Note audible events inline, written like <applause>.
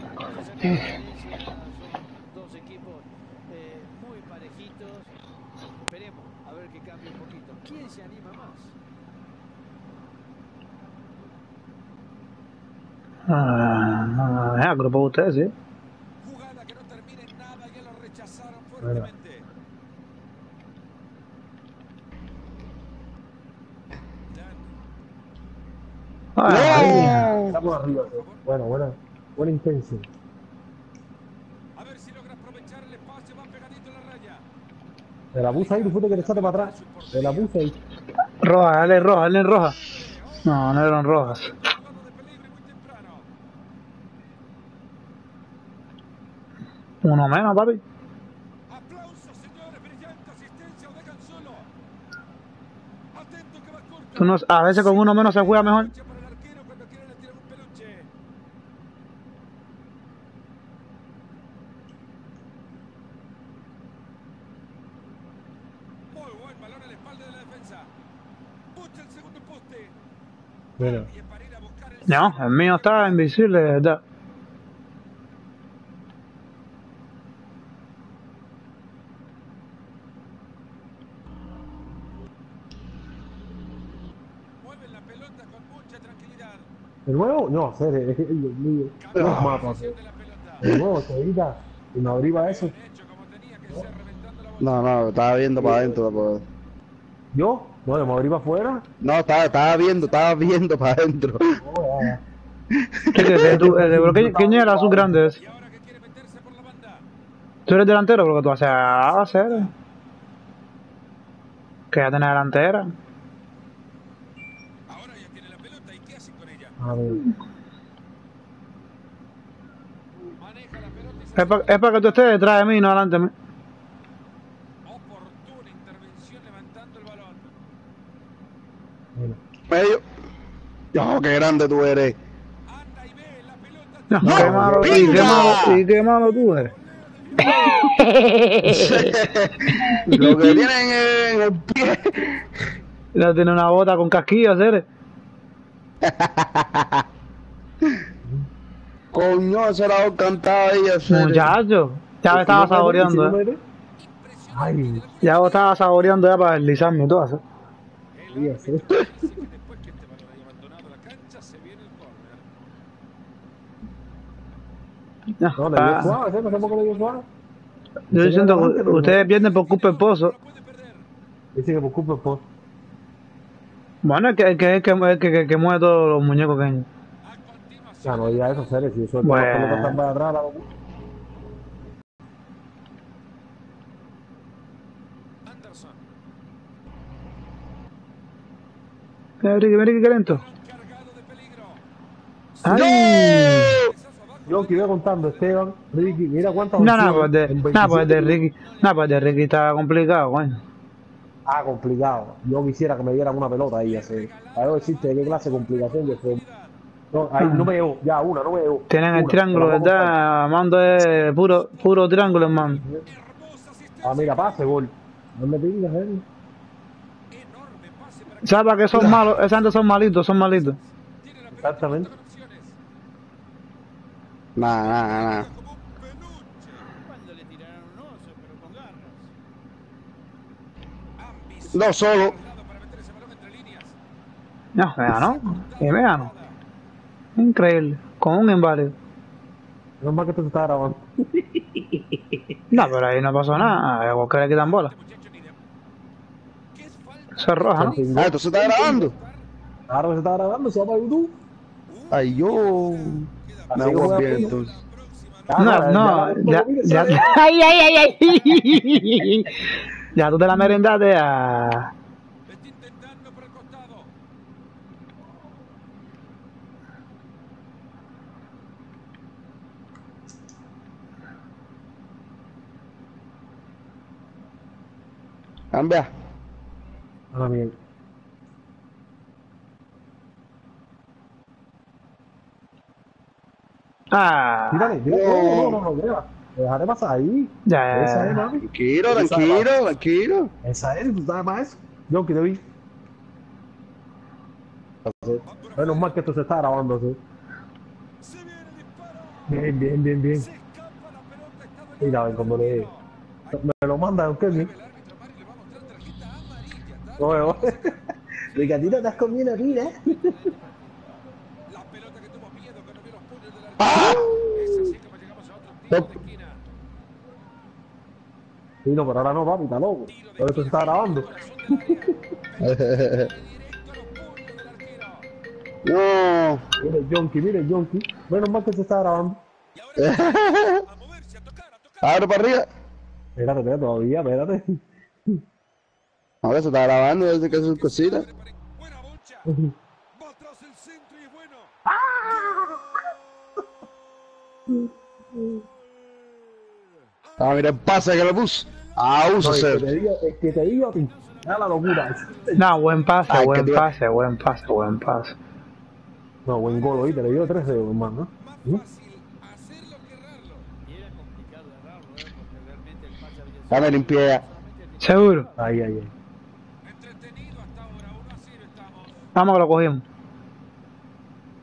diferencias. Son dos equipos eh, muy parejitos. Esperemos a ver que cambie un poquito. ¿Quién se anima más? Ah, es agro para ustedes, sí. Jugada que no termina en nada, ya lo rechazaron fuertemente. Ah, Estamos arriba. Bueno, buena, buena intención. A ver si logra aprovechar el espacio, va pegadito en la raya. Te la puse ahí, fuiste que le echaste para atrás. Te la puse ahí. roja, dale roja, dale roja. No, no eran rojas. Uno menos, papi. Aplausos, señores, brillante asistencia, o dejan solo. Atento que va corto. Tú no, a veces con uno menos se juega mejor. Para el arquero cuando quiere le tiran un peluche. Muy buen balón en la espalda de la defensa. Busca el segundo poste. Mira. Y es para ir a buscar el No, el mío está invisible, de verdad. Mueven la pelota con mucha tranquilidad. ¿De nuevo? No, serio, es que, Dios mío. De. De nuevo, Cevita. Y me abrí para eso. No, no, estaba viendo para adentro. ¿Yo? No, me abrí para afuera. No, estaba, estaba viendo, estaba viendo para adentro. <laughs> ¿Qué es ese? ¿Tú- eh, pero ¿Quién, quién era su grande ese? Y ahora que quiere meterse por la banda. ¿Tú eres delantero? Porque tú haces a hacer. Que ya tenés delantera. Ahora ya tiene la pelota y ¿qué hace con ella? A ver. Maneja la pelota y se Es para es pa que tú estés detrás de mí y no delante de mí. oportuna intervención levantando el balón. Medio. No, qué grande tú eres. Anda y ve la pelota. No, No, qué malo, y qué malo, y qué malo tú eres. <laughs> Lo que tienen en el pie. Ya tiene una bota con casquillos, eres. Coño, ese era cantado ahí. Muchacho, ya me estaba saboreando, eh. Ay, Ya vos estabas saboreando ya para deslizarme y todo eso. voy a hacer. Así que después que este balón haya abandonado la cancha, se viene el córner. No, No, le dio ah, suave, ¿sí? No sé por qué le dio suave. yo siento que ustedes pierden por culpa del pozo. Dice que por culpa del post. Bueno, es que es que, que, que, que, que mueve todos los muñecos que continuación, Ya no diga eso. Si Bueno. atrás, la. Mira, Ricky, mira, Ricky, qué lento. Ay. Yo que iba contando, Esteban, Ricky, mira cuántas No, no, pues de, no, pues de 27. Ricky, no, pues de Ricky está complicado, coño. Ah, complicado. Yo quisiera que me dieran una pelota ahí, así. Yo decirte de qué clase de complicación yo soy. No, ahí no me llevo, ya una, no me llevo. Tienen el triángulo, a. ¿verdad? Armando es puro, puro triángulo, hermano. Ah, mira, pase, gol. No me pingas, eh. Enorme pase para que ¿Sabes qué son malos? Gente son malitos, son malitos. Exactamente. con opciones. Nah, nah, nah. Como un peluche. Cuando le tiraron un oso, pero con garras. Ambicioso. No solo. No, me ganó. Y me ganó. Increíble. Con un inválido. No más que esto se está grabando. No, pero ahí no pasó nada. A cualquiera le quitan bola. Eso es roja, ¿no? Ah, esto se está grabando. Claro que se está grabando, se va para YouTube. Ay, yo. Ah, No, no, ya, ya, <laughs> ay, ay, ay, ay. Ya tú te la merendaste a... Intentando por el costado. Cambia. Ahora bien. Ah, Tírale, tírale. No, no, no, no, lleva. Déjate pasar ahí. Ya, Esa es, mami. Tranquilo, tranquilo, tranquilo. Esa es, tú sabes más eso. Yo que te vi. Menos mal que esto se está grabando así. Se viene el disparo. Bien, bien, bien, bien. Mira, ven cuando le. Me lo manda un Kenny. El árbitro Mario le va a esquina. Sí, no, pero ahora no, papi, está loco. Pero esto se está grabando. No. Mire el Yonki, mire el Yonki. Menos mal que se está grabando. Abre para arriba. Espérate, espérate, todavía, espérate. Ahora se está grabando, desde que sus cositas. <laughs> Buena bocha. Va atrás el centro y es bueno. Ah, mira el pase que le puso. Ah, uso No, el, que ser. te digo, el que te digo a ti. Mira la locura. No, buen pase, Ay, buen pase, buen pase, buen pase. No, buen gol, oíste, le dio 3 dedos, hermano. Más fácil hacerlo que errarlo. Y era complicado errarlo, porque realmente el pase había sido Dame limpié ya. Seguro. Ahí, ahí, ahí. Entretenido hasta ahora. 1 a 0 estamos. Vamos que lo cogimos.